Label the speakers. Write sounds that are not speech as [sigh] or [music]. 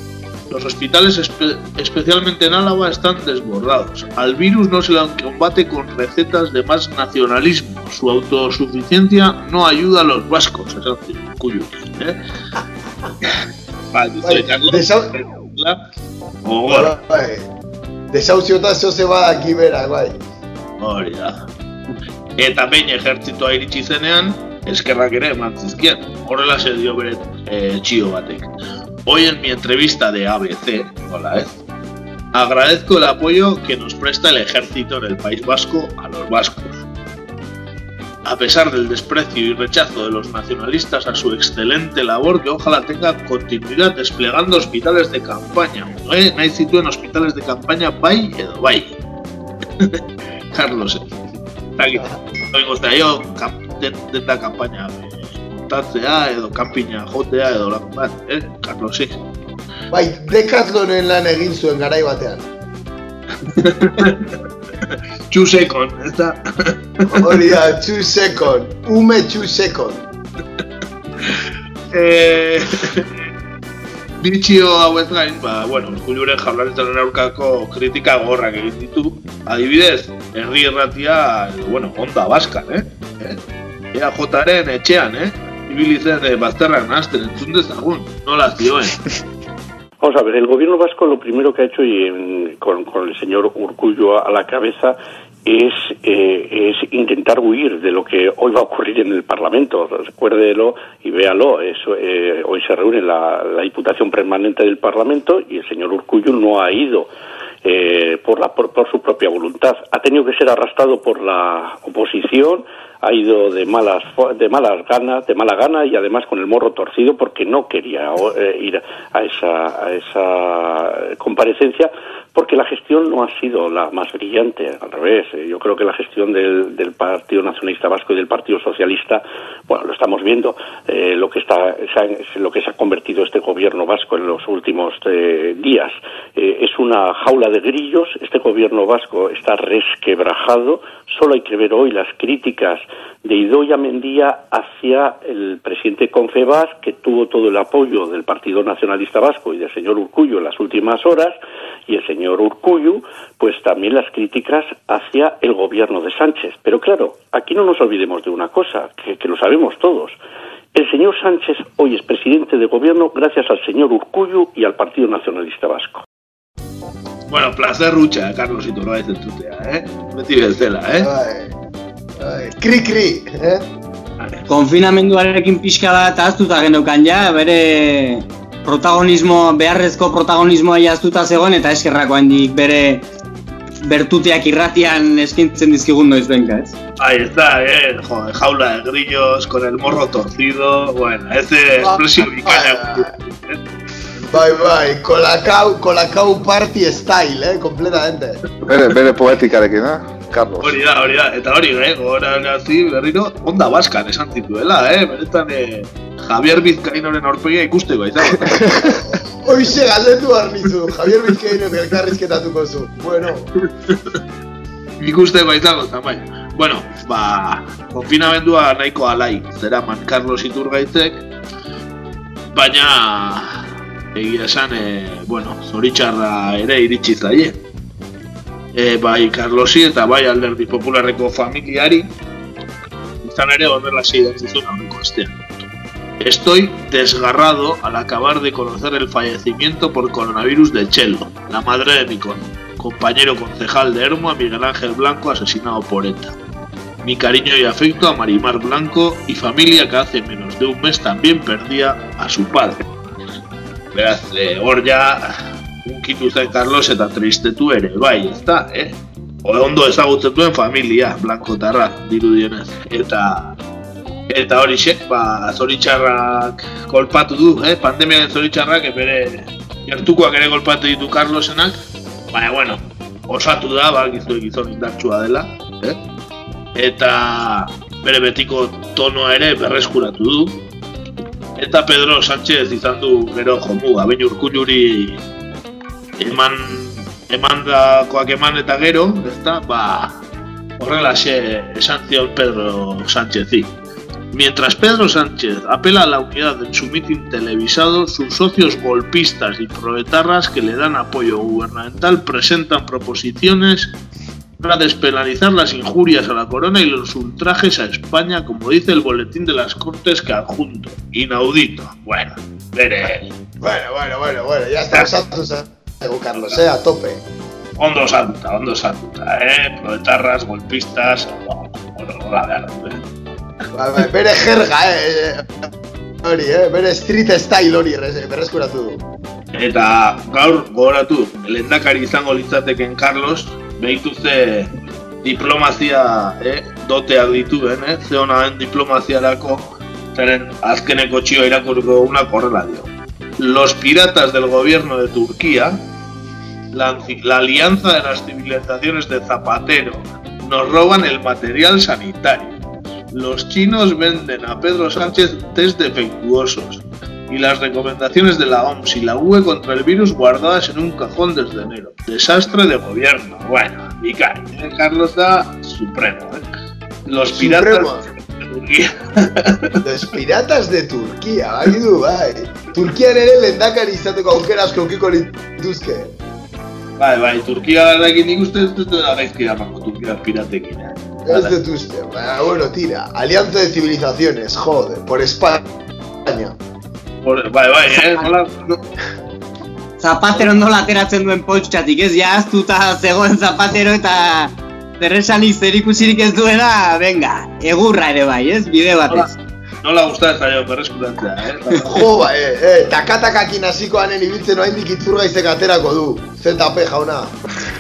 Speaker 1: Los hospitales, espe- especialmente en Álava, están desbordados. Al virus no se le combate con recetas de más nacionalismo. Su autosuficiencia no ayuda a los vascos, es decir, Urcullu. ¿eh? [laughs] Vale, dice Carlos. Hola. Gogor.
Speaker 2: Bai, Desauziotan zoze badaki berak, bai.
Speaker 1: Hori da. Eta behin ejertzitoa iritsi zenean, eskerrak ere eman zizkien. Horrela se dio bere txio batek. Hoy en mi entrevista de ABC, hola, ¿eh? agradezco el apoyo que nos presta el ejército en el País Vasco a los vascos. A pesar del desprecio y rechazo de los nacionalistas a su excelente labor, que ojalá tenga continuidad desplegando hospitales de campaña. Eh, nahi zituen hospitales de campaña bai edo bai. Carlos, den, denda kampaina eh, montatzea edo kanpina jotea edo lan bat, eh, Carlosi.
Speaker 2: Bai, dekatlonen lan egin zuen garai batean. [laughs]
Speaker 1: Txusekon, ez da? [laughs]
Speaker 2: Hori da, txusekon. Ume txusekon.
Speaker 1: eh, [laughs] Bitxio hauez gain, ba, bueno, Urkulluren jaurlaritzaren aurkako kritika gorrak egin ditu. Adibidez, herri erratia, bueno, onda baskan, eh? eh? EAJaren etxean, eh? Ibili zen eh, nola zioen.
Speaker 3: Vamos a ver, el gobierno vasco lo primero que ha hecho y en- con, el señor Urcullo a la cabeza es, eh, es intentar huir de lo que hoy va a ocurrir en el Parlamento. Recuérdelo y véalo. Eh, hoy se reúne la, la Diputación Permanente del Parlamento y el señor Urcullo no ha ido eh, por, la, por, por su propia voluntad. Ha tenido que ser arrastrado por la oposición, ha ido de malas, de malas ganas, de mala gana y además con el morro torcido porque no quería eh, ir a esa, a esa comparecencia porque la gestión no ha sido la más brillante, al revés. Eh, Yo creo que la gestión del, Partido Nacionalista Vasco y del Partido Socialista, bueno, lo estamos viendo, eh, lo que está, lo que se ha convertido este gobierno vasco en los últimos eh, días. Es una jaula de grillos. Este gobierno vasco está resquebrajado. Solo hay que ver hoy las críticas de Idoia Mendía hacia el presidente Confebas, que tuvo todo el apoyo del Partido Nacionalista Vasco y del señor Urcullo en las últimas horas, y el señor Urcullo, pues también las críticas hacia el gobierno de Sánchez. Pero claro, aquí no nos olvidemos de una cosa, que, que lo sabemos todos. El señor Sánchez hoy es presidente de gobierno gracias al señor Urcullo y al Partido Nacionalista Vasco.
Speaker 1: Bueno, placer rutxa, Carlos Iturraiz entzutea, eh? Beti bezala, eh?
Speaker 2: Bai, Kri, kri, eh?
Speaker 4: Konfinamenduarekin pixka bat ahaztuta geneukan ja, bere protagonismo, beharrezko protagonismoa jaztuta zegoen eta eskerrako handik bere bertuteak irratian eskintzen dizkigun noiz benka, ez?
Speaker 1: Ahí está, eh, joder, jaula de grillos con el morro torcido, bueno, ese expresio bikaina.
Speaker 2: Bai, bai, kolakau, kolakau party style, eh, completamente.
Speaker 5: Bere, bere poetikarekin, eh? Carlos.
Speaker 1: Hori da, hori da, eta hori, eh, gora gazi berriro, onda baskan esan zituela, eh, benetan, eh, Javier Vizcainoren aurpegia ikusteko, izango. [laughs]
Speaker 2: Hoize galdetu behar nizu, Javier Bizkaino elkarrizketatuko zu. Bueno,
Speaker 1: ikusteko izango, zamai. Bueno, ba, konfinamendua nahiko alai, zeraman Carlos Iturgaitzek, baina egia esan, e, bueno, zoritxarra ere iritsi zaie. E, bai Carlosi eta bai alderdi popularreko familiari, izan ere horrela idatzi zuen aurreko astean. Estoy desgarrado al acabar de conocer el fallecimiento por coronavirus de Chelo, la madre de mi compañero concejal de Hermo, a Miguel Ángel Blanco, asesinado por ETA. Mi cariño y afecto a Marimar Blanco y familia que hace menos de un mes también perdía a su padre. Beraz, eh, hor ja, unkitu zen Carlos eta tristetu ere, bai, ez da, eh? Ondo ezagutzen duen familia, Blanco tarra, dirudionez. Eta, eta hori xe, ba, zoritxarrak kolpatu du, eh? Pandemiaren zoritxarrak, eh, bere gertukoak ere kolpatu ditu Carlosenak, baina, bueno, osatu da, ba, gizu gizon indartsua dela, eh? Eta bere betiko tonoa ere berreskuratu du, Eta Pedro Sánchez izan du gero jomuga, baina urkulluri eman emandakoak eman eta gero, ezta, ba, horrelaxe esan zion Pedro Sánchezi. Mientras Pedro Sánchez apela a la unidad en su mitin televisado, sus socios golpistas y proetarras que le dan apoyo gubernamental presentan proposiciones para despenalizar las injurias a la corona y los ultrajes a España, como dice el boletín de las Cortes que adjunto. Inaudito. Bueno, veré.
Speaker 2: bueno, bueno, bueno, bueno, ya zaigu, Carlos, eh, a tope.
Speaker 1: Ondo salta, ondo salta, eh? Proetarras, golpistas, bueno, la du, eh?
Speaker 2: Bai, bere jerga, eh, hori, eh, bere street style hori erre- berreskuratu du.
Speaker 1: Eta gaur gogoratu, lehendakari izango litzateken Carlos, behitu ze diplomazia eh, doteak dituen, eh? ze hona den diplomaziarako, zeren azkeneko txioa irakurriko unak horrela dio. Los piratas del gobierno de Turquía, la, la alianza de las civilizaciones de Zapatero, nos roban el material sanitario. los chinos venden a Pedro Sánchez test defectuosos y las recomendaciones de la OMS y la UE contra el virus guardadas en un cajón desde enero. Desastre de gobierno. Bueno, mi cara, ¿eh? Carlos da supremo. ¿eh? Los piratas de Turquía. [laughs] [laughs]
Speaker 2: Los piratas de Turquía, bai du, bai. Turkian ere lendakari izateko aukera asko ukiko lituzke.
Speaker 1: Bai, bai, Turkia garakin nik uste ez dut da gaizki damango Turkia piratekin. Eh?
Speaker 2: Ez dut uste, bueno, tira. Alianza de Civilizaciones, joder, por España.
Speaker 1: Por, bai, bai, eh? Nola, no,
Speaker 4: Zapatero nola ateratzen duen poltsatik, ez? Ja, aztuta zegoen zapatero eta zerresanik zerikusirik ez duena, venga, egurra ere bai, ez? Bide batez.
Speaker 1: nola gusta ez zaio berreskuratzea, eh?
Speaker 2: Jo, ba, eh, eh, takatakakin hasiko hanen ibiltzen oraindik itzurgaizek aterako du. ZP jauna.